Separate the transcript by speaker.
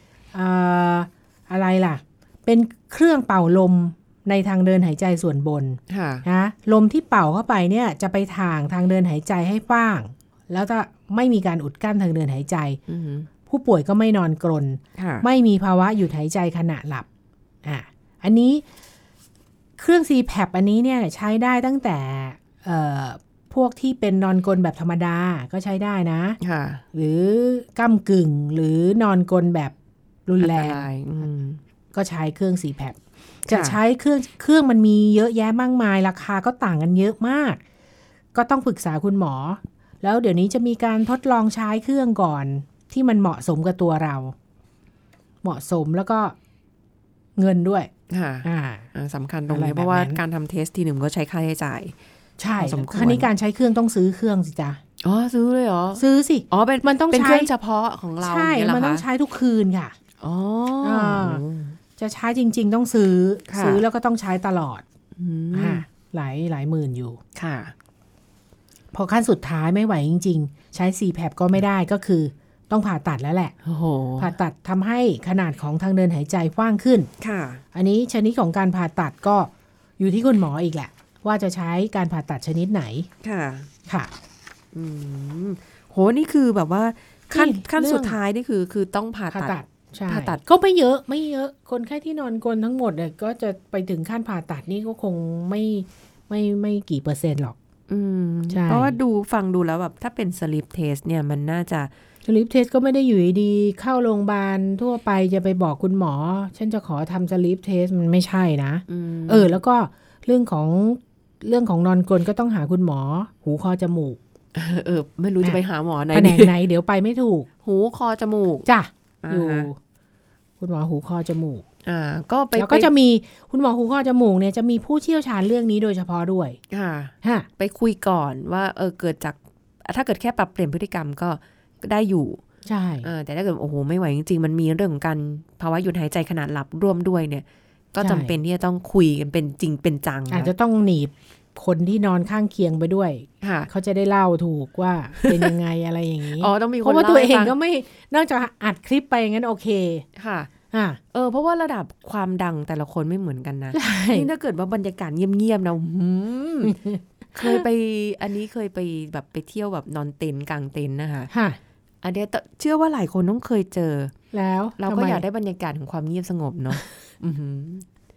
Speaker 1: เอ่ออะไรล่ะ เป็นเครื่องเป่าลมในทางเดินหายใจส่วนบน
Speaker 2: ค่ะ
Speaker 1: นะลมที่เป่าเข้าไปเนี่ยจะไปทางทางเดินหายใจให้กว้าง แล้วจะไม่มีการอุดกั้นทางเดินหายใจ
Speaker 2: อือหือ
Speaker 1: ผู้ป่วยก็ไม่นอนกรน
Speaker 2: ค่ะ
Speaker 1: ไม่มีภาวะหยุดหายใจขณะหลับอ่ะอันนี้เครื่อง c p a p อันนี้เนี่ยใช้ได้ตั้งแต่เอ่อพวกที่เป็นนอนกรนแบบธรรมดาก็ใช้ได้นะ
Speaker 2: ค่ะ
Speaker 1: หรือก้ำกึ่งหรือนอนกรนแบบรุนแรง
Speaker 2: อันตายอืม
Speaker 1: ก็ใช้เครื่อง c p a p จะ
Speaker 2: ค่ะ
Speaker 1: ใช้เครื่องเครื่องมันมีเยอะแยะมากมาย ราคาก็ต่างกันเยอะมาก ก็ต้องปรึกษาคุณหมอ แล้วเดี๋ยวนี้จะมีการทดลองใช้เครื่องก่อน ที่มันเหมาะสมกับตัวเรา เหมาะสมแล้วก็ เงินด้วย
Speaker 2: ค่ะ
Speaker 1: อ่า
Speaker 2: อ่าสำคัญตรง
Speaker 1: อะไร
Speaker 2: นี้
Speaker 1: แบบ
Speaker 2: เพราะว่า
Speaker 1: นั้น
Speaker 2: การทำเทสทีหนึ่งก็ใช้ค่าใช้จ่าย
Speaker 1: ใช่
Speaker 2: พอสมควร
Speaker 1: คราวนี้การใช้เครื่องต้องซื้อเครื่องสิจ้ะ
Speaker 2: อ๋อซื้อเลยเหรอ
Speaker 1: ซื้อสิ
Speaker 2: อ๋อเป็น
Speaker 1: มันต้อง
Speaker 2: เป็น
Speaker 1: ใช้
Speaker 2: เครื่องเฉพาะของเรา
Speaker 1: ใช่
Speaker 2: อย่างเงี้ยเหร
Speaker 1: มัน
Speaker 2: อ
Speaker 1: ต้อง
Speaker 2: คะ
Speaker 1: ใช้ทุกคืนค่ะ
Speaker 2: อ๋อ
Speaker 1: อ่า
Speaker 2: อืม
Speaker 1: จะใช้จริง ๆ ต้องซื้อ
Speaker 2: ค่ะ
Speaker 1: ซื้อแล้วก็ต้องใช้ตลอด
Speaker 2: อืม
Speaker 1: อ่าหลายหลายหมื่นอยู่
Speaker 2: ค่ะ
Speaker 1: พอขั้นสุดท้ายไม่ไหวจริง ๆ ใช้ c p a p ก็ไม่ได้ก็คือต้องผ่าตัดแล้วแหละ
Speaker 2: โอ้โห
Speaker 1: ผ่าตัดทำให้ขนาดของทางเดินหายใจกว้างขึ้น
Speaker 2: ค่ะ
Speaker 1: อันนี้ชนิดของการผ่าตัดก็อยู่ที่คุณหมออีกแหละ ว่าจะใช้การผ่าตัดชนิดไหน
Speaker 2: ค่ะ
Speaker 1: ค่ะ
Speaker 2: อืมโหนี่คือแบบว่าขั้น
Speaker 1: นี่
Speaker 2: ขั้น
Speaker 1: เรื่อง
Speaker 2: สุดท้ายนี่คือคือต้องผ่า
Speaker 1: ผ่า
Speaker 2: ตั
Speaker 1: ตั
Speaker 2: ด
Speaker 1: ดใช่
Speaker 2: ผ่าตัด
Speaker 1: ก็ไม่เยอะไม่เยอะคนไข้ที่นอนกลนทั้งหมดเนี่ยก็จะไปถึงขั้นผ่าตัดนี่ก็คงไม่ไม่ไม่กี่เปอร์เซ็นต์หรอก
Speaker 2: อืม
Speaker 1: ใช่
Speaker 2: เพราะว่าดูฟังดูแล้วแบบถ้าเป็นสลิปเทสเนี่ยมันน่าจะ
Speaker 1: สลิปเทสก็ไม่ได้อยู่ดีๆเข้าโรงพยาบาลทั่วไปจะไปบอกคุณหมอ ฉันจะขอทำสลิปเทสมันไม่ใช่นะ
Speaker 2: อืม
Speaker 1: เออ แล้วก็เรื่องของเรื่องของนอนกลนก็ต้องหาคุณหมอ หูคอจมูก
Speaker 2: เออ ไม่รู้จะไปหาหมอไหน
Speaker 1: แผนก
Speaker 2: ดี
Speaker 1: ไหนเดี๋ยวไปไม่ถูก
Speaker 2: หูคอจมูก
Speaker 1: จ้ะ
Speaker 2: อ่าฮะ
Speaker 1: อยู่ คุณหมอหูคอจมูก
Speaker 2: อ่า ก็ไป
Speaker 1: แล้วก็
Speaker 2: ไป
Speaker 1: จะมีคุณหมอหูคอจมูกเนี่ยจะมีผู้เชี่ยวชาญเรื่องนี้โดยเฉพาะด้วย
Speaker 2: ค่ะ
Speaker 1: ฮะ
Speaker 2: ไปคุยก่อนว่า เออเกิดจากถ้าเกิดแค่ปรับเปลี่ยนพฤติกรรมก็ก็ได้อยู่
Speaker 1: ใช่
Speaker 2: เออแต่ถ้าเกิดโอ้โหไม่ไหวจริงๆ มันมีเรื่องของการภาวะหยุดหายใจขนาดหลับร่วมด้วยเนี่ย ก็
Speaker 1: ใช่
Speaker 2: จำเป็นที่จะต้องคุยกันเป็นจริงเป็นจัง
Speaker 1: อาจจะต้องหนีบคนที่นอนข้างเคียงไปด้วย
Speaker 2: ค่ะ
Speaker 1: เขาจะได้เล่าถูกว่าเป็นยังไง อะไรอย่างนี้
Speaker 2: อ๋อต้องมีคน
Speaker 1: เพราะว่า
Speaker 2: ล่
Speaker 1: ตัวเอ
Speaker 2: ให้
Speaker 1: ง
Speaker 2: ฟั
Speaker 1: ก็ไม่นอกจากอัดคลิปไปงั้นโอเค
Speaker 2: ค่ะ
Speaker 1: อ่ะ
Speaker 2: เออเพราะว่าระดับความดังแต่ละคนไม่เหมือนกันนะ
Speaker 1: ใช่
Speaker 2: นี่ถ้าเกิดว่าบรรยากาศเงียบๆนะหืม เคยไปอันนี้เคยไปแบบไปเที่ยวแบบนอนเต็นท์กลางเต็นท์นะคะ
Speaker 1: ฮะ
Speaker 2: อันเนี้ยแต่เชื่อว่าหลายคนต้องเคยเจอ
Speaker 1: แล้ว
Speaker 2: เรา
Speaker 1: ทำ
Speaker 2: ก็
Speaker 1: ม
Speaker 2: อยากได้บรรยากาศของความเงียบสงบเนา ะอื้อหือ